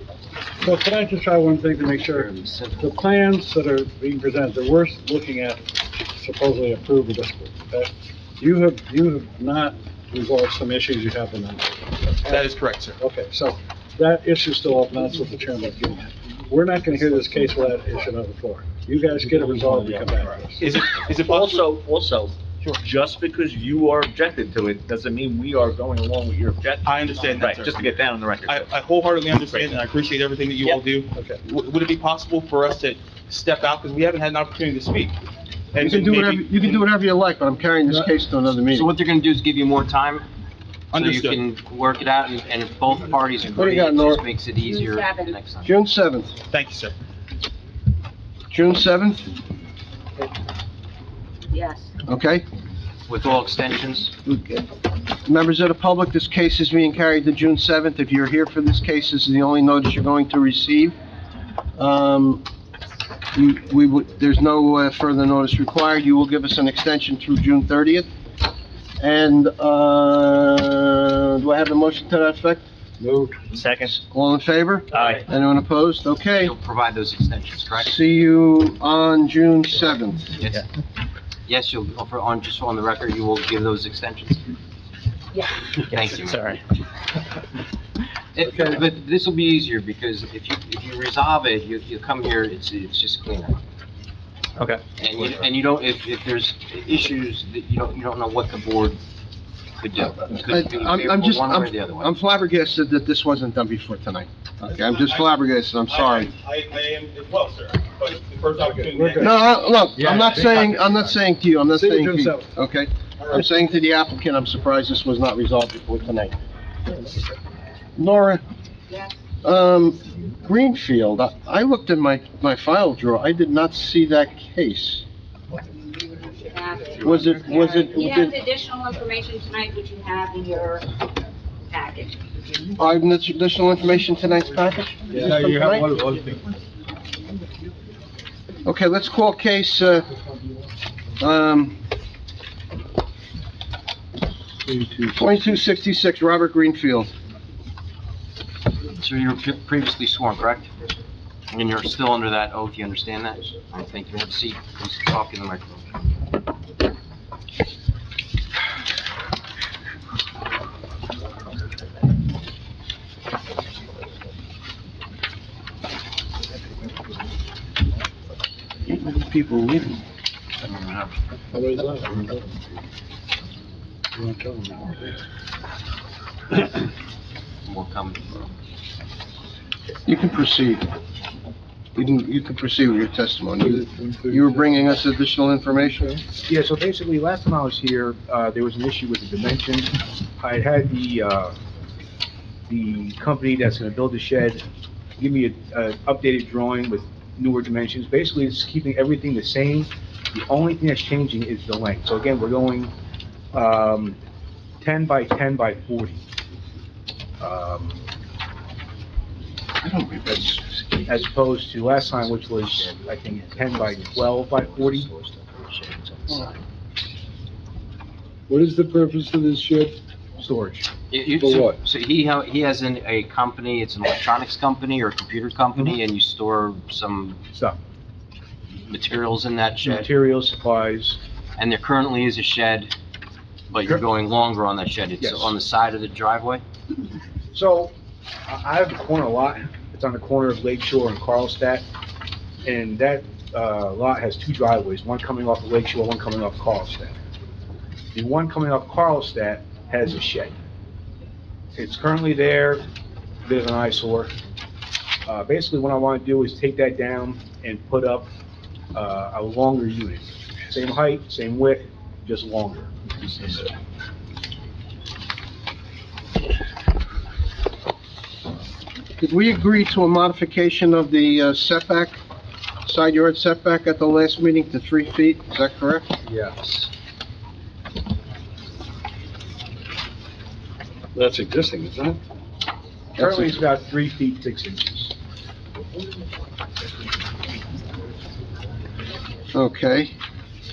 So can I just try one thing to make sure? The plans that are being presented, that we're looking at supposedly approved of this, that you have, you have not resolved some issues you have in them. That is correct, sir. Okay, so that issue's still up, and that's what the chairman was getting at. We're not gonna hear this case without that issue on the floor. You guys get it resolved and come back to us. Is it, is it possible? Also, also, just because you are objected to it, doesn't mean we are going along with your objection. I understand that, Right, sir. just to get down on the record. I, I wholeheartedly understand and I appreciate everything that you all do. Okay. W- Would it be possible for us to step out, because we haven't had an opportunity to speak? You can do whatever, you can do whatever you like, but I'm carrying this case to another So meeting. what they're gonna do is give you more time? So Understood. you can work it out, and and if both parties What do agree, you got, it Nora? just makes it easier seven. next time. June seventh, Thank you, sir. June seventh, Yes. okay? With all extensions? Members of the public, this case is being carried to June seventh. If you're here for this case, this is the only notice you're going to receive. Um, you, we would, there's no uh, further notice required. You will give us an extension through June thirtieth. And, uh, do I have a motion to that effect? Moved. Second. All in favor? Aye. Anyone opposed? Okay. You'll provide those extensions, correct? See you on June seventh. Yes. Yes, you'll, for- on, just on the record, you will give those extensions? Yeah. Thank you. Sorry. But this will be easier, because if you, if you resolve it, you, you come here, it's, it's just cleaner. Okay. And you, and you don't, if, if there's issues, that you don't, you don't know what the board could do. It could be I- I'm, favorable I'm just, One way or I'm the other way. I'm flabbergasted that this wasn't done before tonight. Okay, I'm just flabbergasted, I'm sorry. I, I am as well, sir, but the first We're good. No, I- look, I'm not saying, I'm not saying to you, I'm not See you saying June to you, 7th. okay? I'm saying to the applicant, I'm surprised this was not resolved before tonight. Nora, Yes. um, Greenfield, I- I looked in my, my file drawer, I did not see that case. Was it, was it, You have did- additional information tonight, which you have in your package. I have additional information tonight's package? Is this from tonight? Okay, let's call case, uh, um, 2266, Robert Greenfield. So you were pre- previously sworn, correct? And you're still under that oath, you understand that? I think you have a seat, please talk in the microphone. People leaving. Otherwise, I don't know. You wanna tell them now? More coming. You can proceed. You can, you can proceed with your testimony. You were bringing us additional information? Yeah, so basically, last time I was here, uh, there was an issue with the dimensions. I had the, uh, the company that's gonna build the shed give me a, a updated drawing with newer dimensions. Basically, it's keeping everything the same. The only thing that's changing is the length. So again, we're going, um, ten by ten by forty. Um, I don't think that's... as opposed to last time, which was, I think, ten by twelve by forty. What is the purpose of this shed? Storage. You- you- For so- what? So he, ha- he has an, a company, it's an electronics company or a computer Mm-hmm. company, and you store some Stuff. materials in that shed? Materials, supplies, And there currently is a shed, but you're going longer on that shed. It's Yes. on the side of the driveway? So, I I have a corner lot, it's on the corner of Lake Shore and Carlstadt, and that, uh, lot has two driveways, one coming off of Lake Shore, one coming off Carlstadt. The one coming off Carlstadt has a shed. It's currently there, bit of an eyesore. Uh, basically, what I wanna do is take that down and put up, uh, a longer unit. Same height, same width, just longer. Did we agree to a modification of the uh, setback, side yard setback at the last meeting to three feet? Is that correct? Yes. That's existing, isn't it? Currently, it's about three feet, six inches. Okay.